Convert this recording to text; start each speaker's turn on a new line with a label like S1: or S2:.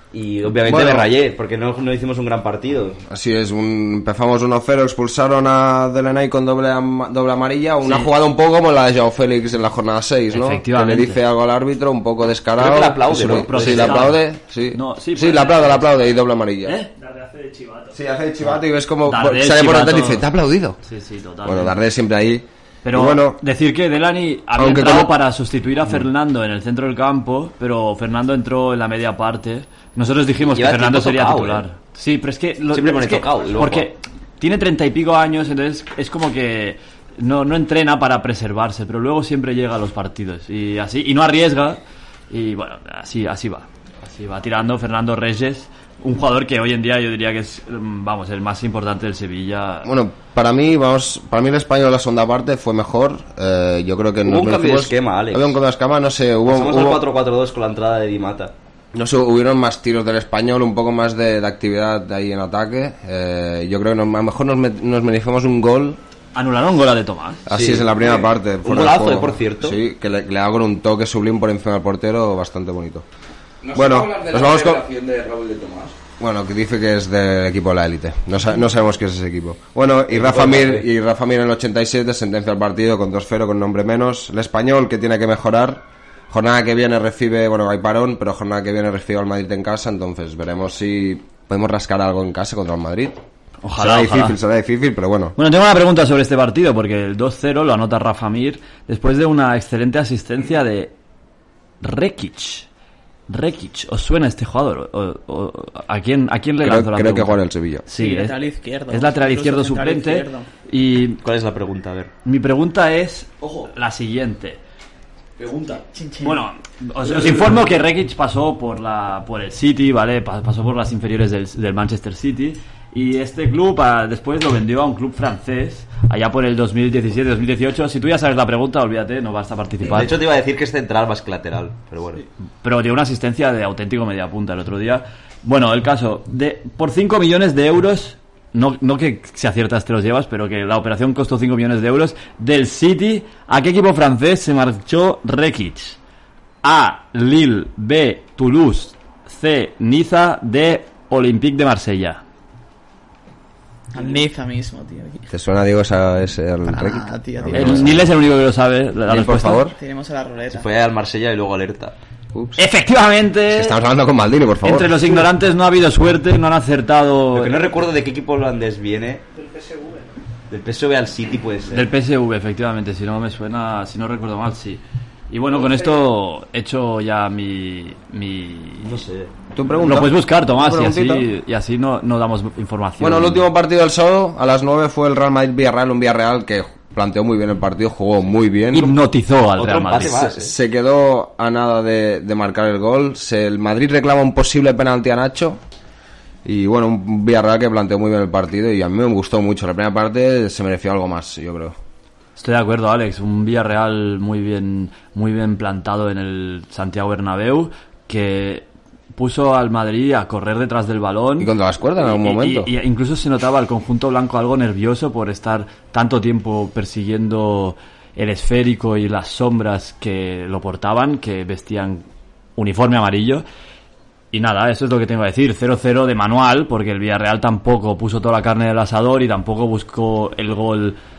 S1: Y obviamente
S2: Bueno.
S1: me rayé porque no, no hicimos un gran partido.
S2: así es un, empezamos 1-0 expulsaron a Delaney con doble, am- doble amarilla una jugada un poco como la de Joao Félix en la jornada 6 ¿no?
S3: Efectivamente.
S2: que le dice algo al árbitro un poco descarado
S1: Creo que la aplaude,
S2: Sí,
S1: ¿no?
S2: sí,
S1: Protesta.
S2: la aplaude sí,
S3: No, sí,
S2: sí,
S3: pues-
S2: la aplaude la aplaude y doble amarilla
S3: ¿Eh?
S4: Darle hace de chivato.
S2: sí hace el chivato y ves como
S3: Darder,
S2: sale por atrás y
S3: chivato.
S2: dice te ha aplaudido
S3: Sí, sí, total.
S2: bueno Dardé siempre ahí
S3: Pero
S2: Y bueno
S3: decir que Delany había
S2: Aunque
S3: entrado
S2: como- Mm.
S3: para sustituir a Fernando en el centro del campo, pero Fernando entró en la media parte. Nosotros dijimos
S1: Lleva
S3: que Fernando
S1: tiempo
S3: sería
S1: tocado,
S3: titular.
S1: ¿eh?
S3: Sí, pero es que... lo-
S1: Siempre pone
S3: es que-
S1: tocado, loco.
S3: Porque tiene treinta y pico años, entonces es como que no, no entrena para preservarse, pero luego siempre llega a los partidos y así y no arriesga. Y bueno, así, así va. Así va tirando Fernando Reyes, un jugador que hoy en día yo diría que es, mm, vamos, el más importante del Sevilla.
S2: Bueno, para mí, vamos, para mí el español la segunda parte fue mejor. Eh, yo creo que
S1: Hubo un
S2: merecimos-
S1: cambio de esquema, Alex.
S2: Había un cambio de esquema, no sé, hubo,
S1: Pasamos
S2: hubo-
S1: al 4-4-2 con la entrada de Di Mata.
S2: no sé, hubieron más tiros del español, un poco más de, de actividad ahí en ataque. Eh, yo creo que nos- a lo mejor nos, met- nos merecemos un gol.
S3: Anularon gol de Tomás.
S2: Así
S1: Sí,
S2: es en la primera
S1: sí.
S2: parte.
S1: Un
S2: fuera de
S1: golazo, eh,
S2: juego.
S1: por cierto.
S2: Sí, que le, le hago con un toque sublime por encima del portero, bastante bonito. bueno, nos vamos con.
S5: de Raúl de Tomás.
S2: Bueno, que dice que es del equipo La Élite. No, sa- no sabemos qué es ese equipo. Bueno, y Rafa Mir, y Rafa Mir en el 87 sentencia al partido con 2-0 con nombre menos. El español que tiene que mejorar. Jornada que viene recibe, bueno, hay parón, pero jornada que viene recibe al Madrid en casa, entonces veremos si podemos rascar algo en casa contra el Madrid.
S3: Ojalá,
S2: Será
S3: ojalá.
S2: difícil, será difícil, pero bueno.
S3: Bueno, tengo una pregunta sobre este partido, porque el 2-0 lo anota Rafa Mir después de una excelente asistencia de Rekic. Rekic, ¿os suena este jugador? ¿O- o- o- ¿a, quién, ¿A quién le
S2: Creo,
S3: lanzó la
S2: creo que
S3: pregunta?
S2: juega en el Sevilla.
S3: Sí,
S6: Sí,
S3: es
S6: lateral izquierdo.
S3: Es lateral
S6: Incluso
S3: izquierdo
S6: central
S3: suplente.
S6: izquierdo.
S3: Y
S1: ¿Cuál es la pregunta? A ver.
S3: mi pregunta es
S1: Ojo.
S3: la siguiente.
S1: Pregunta.
S3: Bueno, os, os informo que Rekic pasó por la por el City, ¿vale? Pa- Pasó por las inferiores del, del Manchester City y este club ah, después lo vendió a un club francés allá por el 2017-2018. Si tú ya sabes la pregunta, olvídate, no vas a participar.
S1: De hecho, te iba a decir que es central más que lateral, pero bueno.
S3: pero dio una asistencia de auténtico mediapunta el otro día. Bueno, el caso, de por 5 millones de euros, no, no que si aciertas te los llevas, pero que la operación costó 5 millones de euros, del City, ¿a qué equipo francés se marchó Rekic? A, Lille, B, Toulouse, C, Niza, D, Olympique de Marsella.
S6: Niza mismo, tío. aquí.
S2: ¿Te suena, Diego, esa, ese el
S6: Para
S2: Rekic?
S6: nada, tío,
S2: A
S6: tío.
S2: mí no me
S3: El
S2: suena.
S3: Eh, Lille es el único que lo sabe, la, la
S2: Lille, pues, por
S3: respuesta.
S2: favor.
S6: Tenemos a la ruleta.
S1: Fue al Marsella y luego alerta.
S2: Ups.
S3: Efectivamente,
S2: Estamos hablando con Maldini, por favor.
S3: entre los ignorantes no ha habido suerte, no han acertado
S1: Lo que no recuerdo de qué equipo holandés viene.
S4: Del PSV.
S1: Del PSV al City puede ser.
S3: Del PSV, efectivamente, si no me suena, si no recuerdo mal, sí. Y bueno, con esto he hecho ya mi... mi...
S1: No sé.
S2: Tú
S3: Lo puedes buscar, Tomás,
S2: Una
S3: y así,
S2: preguntita.
S3: y así no, no damos información.
S2: Bueno, el último partido del sábado a las 9 fue el Real Madrid Villarreal, un Villarreal que planteó muy bien el partido, jugó muy bien.
S3: Hipnotizó al
S1: Otro
S3: Real Madrid.
S1: empate más,
S2: Se-
S1: ¿eh?
S2: Se quedó a nada de, de marcar el gol. Se- el Madrid reclama un posible penalti a Nacho. Y bueno, un Villarreal que planteó muy bien el partido y a mí me gustó mucho. La primera parte se mereció algo más, yo creo.
S3: Estoy de acuerdo, Alex. Un Villarreal muy bien, muy bien plantado en el Santiago Bernabéu, que puso al Madrid a correr detrás del balón.
S2: Y contra las cuerdas en algún
S3: Y- y-
S2: momento.
S3: y- incluso se notaba al conjunto blanco algo nervioso por estar tanto tiempo persiguiendo el esférico y las sombras que lo portaban, que vestían uniforme amarillo. Y nada, eso es lo que tengo que decir. 0-0 de manual, porque el Villarreal tampoco puso toda la carne del asador y tampoco buscó el gol